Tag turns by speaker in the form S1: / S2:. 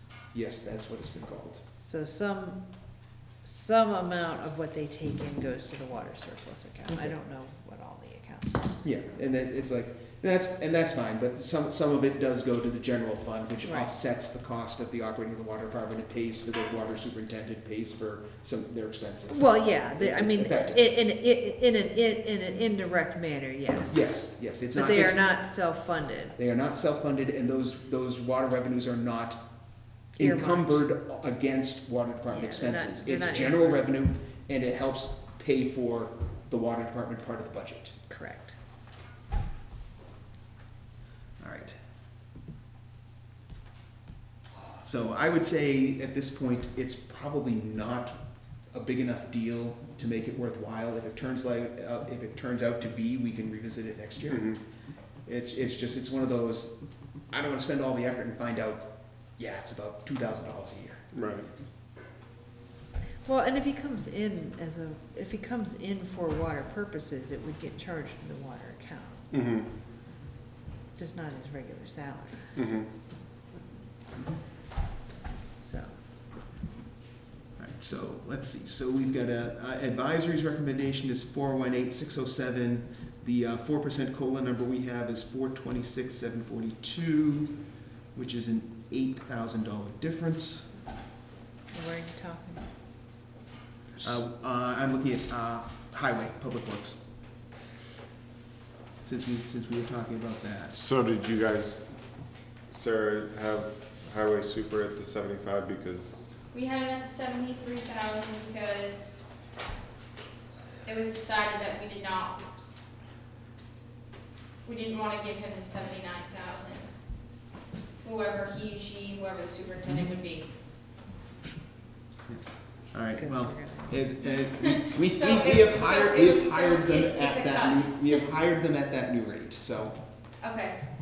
S1: Yes, that's what it's been called.
S2: So some, some amount of what they take in goes to the water surplus account. I
S1: Okay.
S2: don't know what all the accounts is.
S1: Yeah, and it, it's like, and that's, and that's fine, but some, some of it does go to the general fund, which
S2: Right.
S1: offsets the cost of the operating of the water department. It pays for the water superintendent, pays for some, their expenses.
S2: Well, yeah, the- I
S1: It's
S2: mean,
S1: effective.
S2: i- in, i- in, an- i- in an indirect manner, yes.
S1: Yes, yes, it's not.
S2: But they
S1: it's-
S2: are not self-funded.
S1: They are not self-funded, and those, those water revenues are not
S2: Earmarked.
S1: encumbered against water department
S2: Yeah, they're not-
S1: expenses.
S2: they're
S1: It's
S2: not
S1: general
S2: earmarked.
S1: revenue, and it helps pay for the water department part of the budget.
S2: Correct.
S1: All right. So I would say at this point, it's probably not a big enough deal to make it worthwhile. If it turns like, uh, if it turns out to be, we can revisit it next year.
S3: Mhm.
S1: It's, it's just, it's one of those, I don't wanna spend all the effort and find out, yeah, it's about two thousand dollars a year.
S3: Right.
S2: Well, and if he comes in as a, if he comes in for water purposes, it would get charged to the water account,
S3: Mm-hmm,
S2: just not his regular salary,
S3: mm-hmm.
S2: so.
S1: Alright, so let's see, so we've got a, uh, advisory's recommendation is four one eight six oh seven. The uh, four percent COLA number we have is four twenty-six seven forty-two, which is an eight thousand dollar difference.
S2: Where are you talking?
S1: Uh, uh, I'm looking at, uh, highway, public works. Since we, since we were talking about that.
S3: So did you guys, Sarah, have highway super at the seventy-five because,
S4: We had it at the seventy-three thousand because it was decided that we did not, we didn't wanna give him the seventy-nine thousand. Whoever he, she, whoever the superintendent would be.
S1: Alright,
S2: Good,
S1: well,
S2: we're gonna-
S1: Is, uh, we, we, we
S4: So
S1: we
S4: it-
S1: have
S4: so
S1: hired,
S4: it
S1: we have
S4: was-
S1: hired
S4: it-
S1: them
S4: it's
S1: at
S4: a
S1: that
S4: cut.
S1: new, we have hired them at that new rate, so,
S4: Okay,